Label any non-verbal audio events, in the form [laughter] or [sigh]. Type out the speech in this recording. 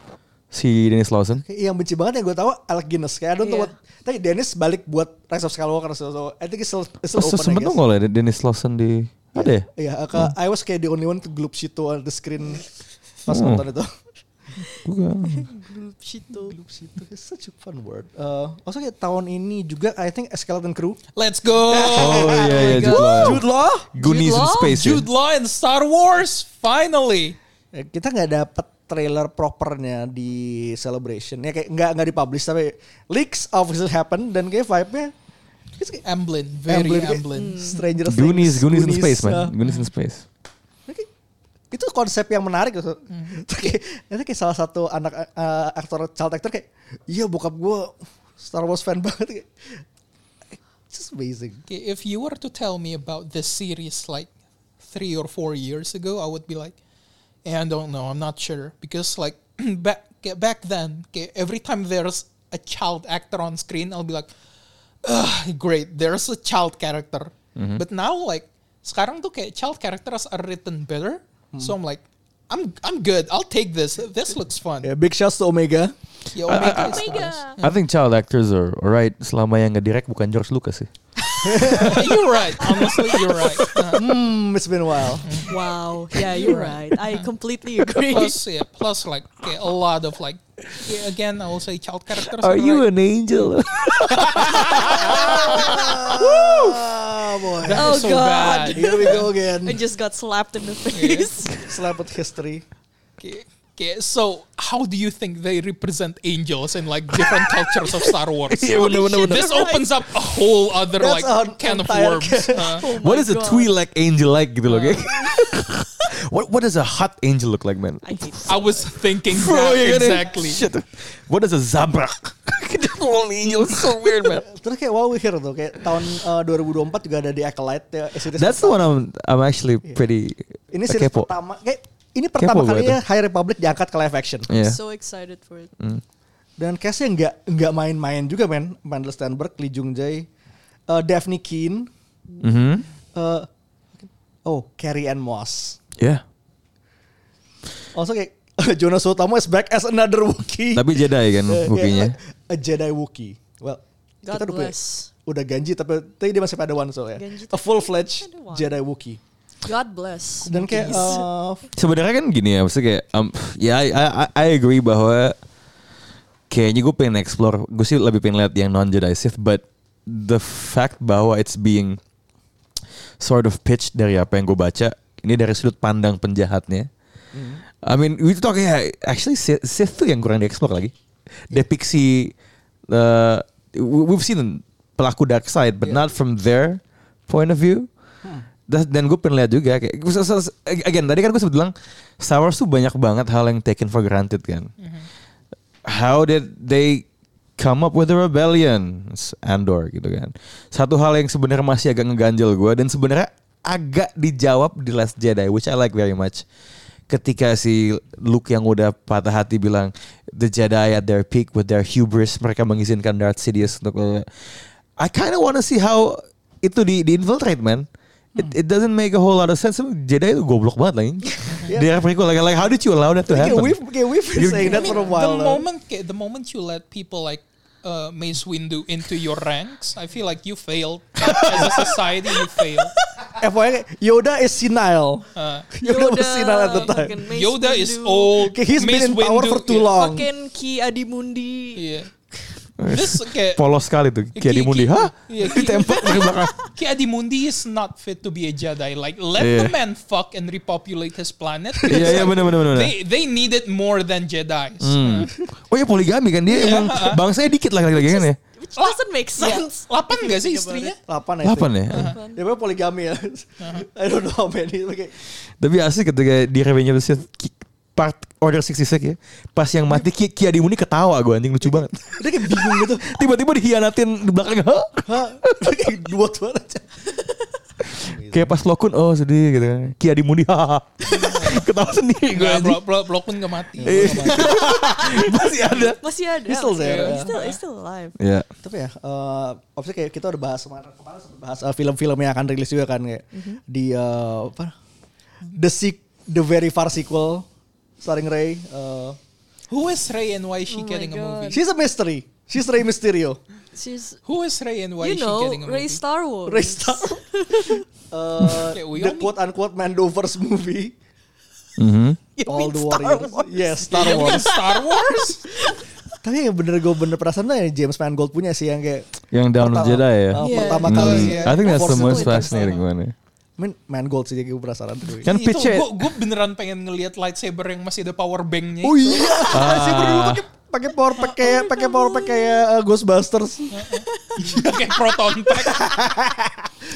Si Dennis Lawson. Kayak yang benci banget yang gue tahu Alec Guinness kayak I don't know Iya. what tapi Dennis balik buat Rise of Skywalker so, so I think it's still, it's still Oh, open I semen guess. nongol ya Dennis Lawson di ada ya? Iya, ke- I was kayak the only one to gloop shit to on the screen pas Hmm. nonton itu. [laughs] Gua- Gloop Shito. It's such a fun word. Uh, also kayak tahun ini juga I think Skeleton Crew. Let's go. Oh iya iya Jude Law. Jude Law. Goonies Jude in Law? Space. ya? Jude Law and Star Wars finally. Eh, Kita nggak dapet trailer propernya di celebration. Ya kayak nggak nggak dipublish tapi leaks of it happen dan kayak vibe-nya it's kayak Amblin, very kayak Amblin. Stranger Things. Goonies, Goonies in Space uh, man. Goonies in Space. itu konsep yang menarik gitu. Terus kayak, itu kayak salah satu anak eh, aktor child actor kayak iya bokap gue Star Wars fan [laughs] banget. Kayak, It's just amazing. Okay, if you were to tell me about this series like three or four years ago, I would be like, eh, I don't know, I'm not sure. Because like [clears throat] back okay, back then, okay, every time there's a child actor on screen, I'll be like, Ugh, great, there's a child character. But now like sekarang tuh kayak child characters are written better. So I'm like, I'm I'm good. I'll take this. This looks fun. Yeah, big shouts to Omega. Ya, Omega is Omega. nice. I think child actors are alright selama yang ngedirect bukan George Lucas sih. [laughs] you're right. Honestly, you're right. Uh, Hmm, it's been a while. Wow, yeah, you're right. I completely agree. plus yeah, plus like okay, a lot of like yeah, again I will say child characters. but, Are you like, an [laughs] angel? oh boy. that Oh, is so God. bad. [laughs] Here we go again. I just got slapped in the face. [laughs] Slap with history. Okay, okay, so how do you think they represent angels in like different cultures of Star [laughs] Wars? [laughs] This oh, opens up a whole other That's like an can of entire worms. can. Uh, Oh what my is a God. Twi'lek angel like gitu loh, geng? [laughs] What what does a hot angel look like, man? I hate [laughs] I was thinking Bro, that you're gonna- exactly. Shit. What does a zabrak? All angels so weird, man. Terus kayak wow we here tuh kayak tahun eh, 2024 juga ada di Acolyte ya, series [laughs] That's the one I'm I'm actually pretty Ini uh, series kepo. pertama kayak ini pertama Kepo gue kalinya High Republic diangkat ke live action. Yeah. So excited for it. Mm. Dan castnya nggak nggak main-main juga men. Mandel Stanberg, Lee Jung Jae, eh, Daphne Keen, Mhm. eh, oh Carrie Ann Moss. Yeah. Also kayak [laughs] Jonas Sutomo is back as another Wookiee. Tapi Jedi [laughs] kan Eh, kayak, bukinya. eh, A Jedi Wookiee. Well, God kita udah punya- bless. udah ganji tapi tapi dia masih Padawan so ya. Ganji A tapi full fledged Padawan. Jedi Wookiee. God [laughs] bless. Dan kayak eh, Sebenarnya kan gini ya, maksudnya kayak um, ya I, I, I- I agree bahwa kayaknya gue pengen explore, gue sih lebih pengen lihat yang non Jedi Sith, but the fact bahwa it's being sort of pitched dari apa yang gue baca, ini dari sudut pandang penjahatnya. I mean, we talk ya, actually Sith, Sith tuh yang kurang dieksplor lagi. Depiksi, uh, we- we've seen pelaku dark side, but not from their point of view. Dan, dan gue pernah lihat juga kayak so- so- so- again tadi kan gue sempat bilang Star Wars tuh banyak banget hal yang taken for granted kan. How did they come up with the rebellion It's Andor gitu kan. Satu hal yang sebenarnya masih agak ngeganjel gue dan sebenarnya agak dijawab di Last Jedi which I like very much. Ketika si Luke yang udah patah hati bilang the Jedi at their peak with their hubris mereka mengizinkan Darth Sidious untuk I kind of wanna see how itu di, di infiltrate man. It, it doesn't make a whole lot of sense. Jedi itu goblok banget lagi. Dia prequel like, like how did you allow that to kayak happen? we've kayak we've been You- saying that for a while. eh. the now. moment okay, the moment you let people like uh, Mace Windu into your ranks, I feel like you failed as a society. You failed. FYI Yoda is senile. Uh, Yoda, was senile at the time. fucking [laughs] Mace Yoda is Windu, old. Okay, he's Mace been in power Windu for too is- long. Fucking Ki Adimundi. Yeah. This okay. Polos sekali tuh. Ki- Kayak di Mundi. Ki- Hah? Iya, Ki- [laughs] Ditembak dari [laughs] belakang. Ki Adimundi is not fit to be a Jedi. Like, let the Yeah. man fuck and repopulate his planet. Iya, iya bener bener bener. bener. They they need it more than Jedi's. Oh ya poligami kan Iya. dia emang bangsanya dikit lah lagi-lagi kan ya. Which doesn't make sense. Lapan nggak sih istrinya? Lapan, I Delapan think. ya. Dia memang poligami ya. I don't know how many. Kayak, Tapi asli ketika di Revenge of the Sith Ki- part Order 66 ya. Pas yang mati Ki, Ki Adi Mundi ketawa gue anjing lucu banget. [laughs] dia kayak bingung gitu. Tiba-tiba dihianatin di belakang. Hah? Hah? Dia kayak dua tuan aja. Kayak pas Lokun oh sedih gitu kan. Ki Adi [laughs] Mundi hahaha. ketawa Iya, sendiri gue Nggak, anjing. bro, bro, bro pun nggak mati. Masih ada. Masih ada. Iya. He's still there. He's still, he's still alive. ya. Ya. Tapi ya, eh opsi kayak kita udah bahas kemarin kemarin sempat bahas eh, film-film yang akan rilis juga kan kayak di eh, apa? The Seek, The Very Far Sequel starring Ray. eh, Who is Rey and why is she Oh my getting a God. movie? she's a mystery. She's Ray Mysterio. She's, Who is Rey and why you is she know, getting a movie? Ray Star Wars. Ray Star. Eh, Okay, we the all- quote unquote Mandover's movie. mhm. You All mean the Star Warriors. Wars? Yes, Star You mean Wars. Star Wars? Tapi yang bener gue bener perasaan tuh yang James Mangold punya sih yang kayak Yang Down pertama- of Jedi ya. eh, Yeah. pertama Hmm. kali. I think that's the Force most itu. fascinating one. ya. Min Mangold sih jadi gue penasaran tuh. [laughs] Kan itu pitch gue beneran pengen ngelihat lightsaber yang masih ada power banknya. Oh iya. Ah. pakai power pack kayak pakai power pack kayak uh, Ghostbusters. Iya, Pakai proton pack.